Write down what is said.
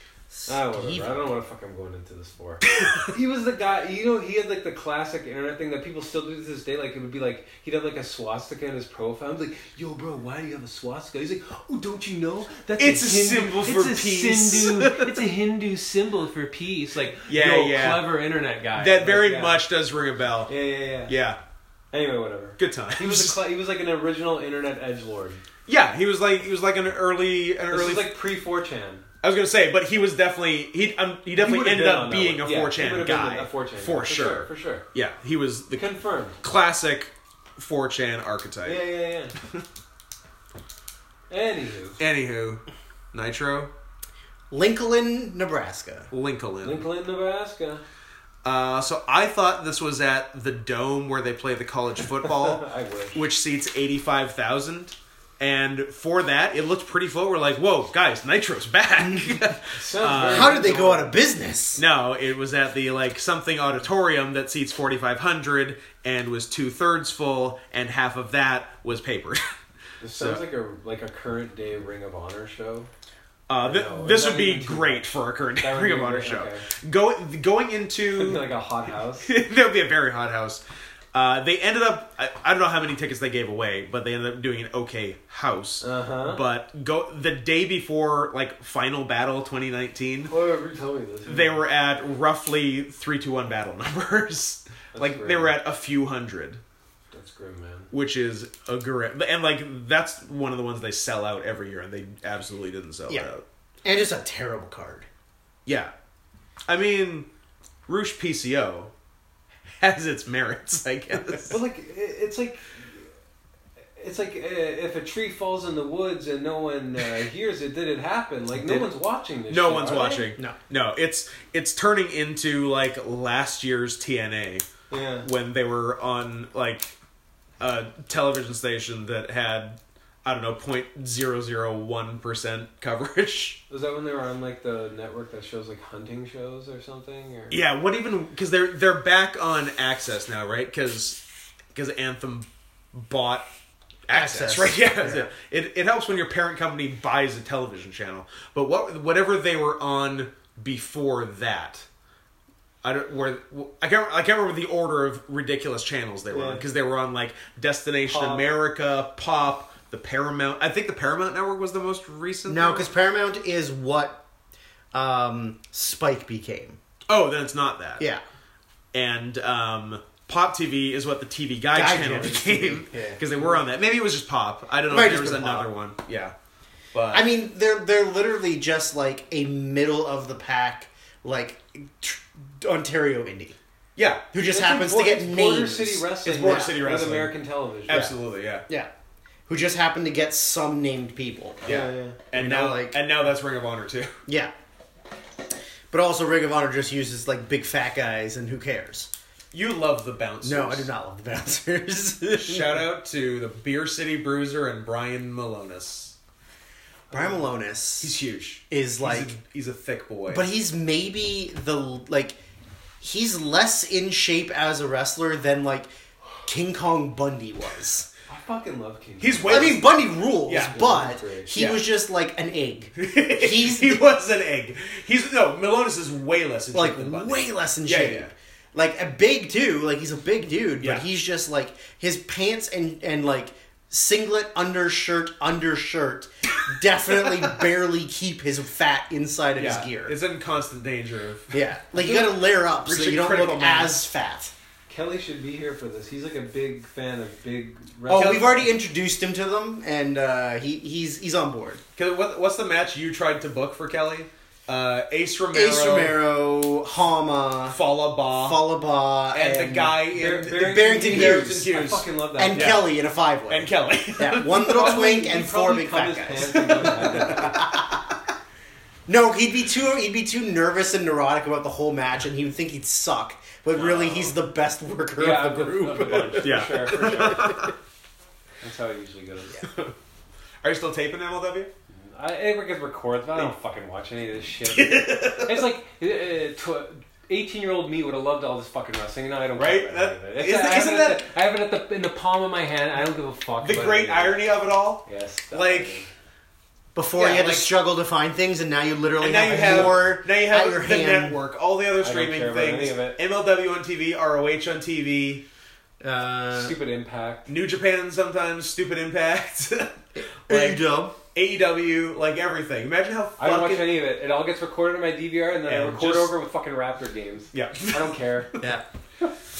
I don't, Stevie. Ah, whatever. I don't know what the fuck I'm going into this for. he was the guy, you know, he had like the classic internet thing that people still do to this day. Like, it would be like, he'd have like a swastika in his profile. I'm like, yo, bro, why do you have a swastika? He's like, oh, don't you know? That's It's a symbol for peace." Hindu, it's a Hindu symbol for peace. Like, Yeah, yo, yeah. clever internet guy. That Like, very yeah. much does ring a bell. Yeah, yeah, yeah. Yeah, Anyway, whatever. good times. He was a cla he was like an original internet edge lord. yeah, he was like he was like an early an This early. is like pre 4chan. I was gonna say, but he was definitely he um, he definitely would've ended been up on that being a one. 4chan he would've been guy a 4chan guy. for sure. For sure. Yeah, he was the Confirmed. classic 4chan archetype. Yeah, yeah, yeah. Anywho, Anywho, Nitro, Lincoln, Nebraska. Lincoln. Lincoln, Nebraska. Uh, so I thought this was at the dome where they play the college football, I wish. which seats eighty five thousand. And for that, it looked pretty full. We're like, whoa, guys, Nitro's back. Uh, Sounds very How did they go out of business? no, it was at the like something auditorium that seats forty five hundred and was two thirds full, and half of that was papered. This sounds like a like a current day Ring of Honor show. Uh, th- No, this that would be would be- great for a current That would Ring be of Honor great, show. okay. Go going into like a hot house. that would be a very hot house. Uh, they ended up. I, I don't know how many tickets they gave away, but they ended up doing an okay house. Uh-huh. But go the day before, like Final Battle 2019, Whatever, tell me this. they were at roughly three to one battle numbers. like they great. were at a few hundred, That's grim, man. which is a great. And like that's one of the ones they sell out every year, and they absolutely didn't sell Yeah. it out. And it's a terrible card. Yeah. I mean, Roosh PCO has its merits, I guess. But like, i- it's like. It's like uh, if a tree falls in the woods and no one uh, hears it, did it happen? Like no Did- one's watching this. no shit, one's are they? watching. No. No, it's it's turning into like last year's TNA Yeah. when they were on like a television station that had I don't know 0.001% coverage. Was that when they were on like the network that shows like hunting shows or something? Or Yeah, what even cuz they're they're back on Access now, right? Cuz cuz Anthem bought Access, Access. right? Yeah, that's it. it it helps when your parent company buys a television channel. But what whatever they were on before that, I don't where I can't I can't remember the order of ridiculous channels they were on Yeah. because they were on like Destination Pop. America, Pop, the Paramount. I think the Paramount Network was the most recent. No, one. because Paramount is what um, Spike became. oh, then it's not that. Yeah. and um, Pop TV is what the TV Guide, Guide channel channel is became TV, yeah. because they were on that. Maybe it was just Pop. I don't know Might if just there was been another Pop. one. Yeah, but I mean, they're they're literally just like a middle of the pack, like tr- Ontario indie, yeah, who just It's happens like to get Border- Border names. City Wrestling. It's Border with- City with Wrestling. American television. absolutely, yeah. Yeah, who just happen to get some named people. Yeah, yeah. And You know, now, like- and now that's Ring of Honor too. Yeah. But also, Ring of Honor just uses like big fat guys, and who cares? You love the bouncers. No, I do not love the bouncers. Shout out to the Beer City Bruiser and Brian Malonis. Brian Malonis He's huge. is like, he's a, he's a thick boy. but he's maybe the like, he's less in shape as a wrestler than like King Kong Bundy was. I fucking love King. he's way. I mean, Bundy rules, Yeah. but Yeah, he's he great. was just like an egg. He's he was an egg. He's no Melonis is way less in shape like than Bundy. way less in Yeah, shape. yeah. Like a big dude, like he's a big dude, Yeah. but he's just like his pants and and like singlet, undershirt, undershirt definitely barely keep his fat inside of yeah. his gear. It's in constant danger of. yeah, like you gotta layer up so Reaching you don't critical look mass. as fat. Kelly should be here for this. He's like a big fan of big. Oh, Kelly- we've already introduced him to them, and uh, he he's he's on board. 'Cause What, what's the match you tried to book for Kelly? Uh, Ace Romero, Ace Romero, Hama, Falaba, Falaba, and, the guy in Bar- Barrington Barrington Hughes. I fucking love that. and guy. Yeah. Kelly in a five way. and Kelly. yeah, one little Probably- twink and he four probably big cut fat his guys. pants and goes, No, he'd be too he'd be too nervous and neurotic about the whole match, and he would think he'd suck. But really, he's the best worker Yeah, of the group. Of the bunch, for Yeah. sure, for sure. That's how it usually goes. Are you still taping MLW? I, it gets records, but I don't fucking watch any of this shit. it's like uh, tw- 18 year old me would have loved all this fucking wrestling. and Now I don't Right? Care That- about any of it. is- It's- I have isn't it at that- the- I have it at the in the palm of my hand. I don't give a fuck. The about great anything. irony of it all. Yes. Like, Before Yeah, you had like- to struggle to find things, and now you literally and now you have, have more now you have at your the hand. network, all the other don't streaming care about things, any of it. MLW on TV, ROH on TV, Uh, stupid impact. New Japan sometimes, Stupid Impact, there you like go. AEW, like everything. Imagine how I don't watch fucking any of it. It all gets recorded on my DVR, and then I And record just- over with fucking Raptor games. yeah. I don't care. Yeah.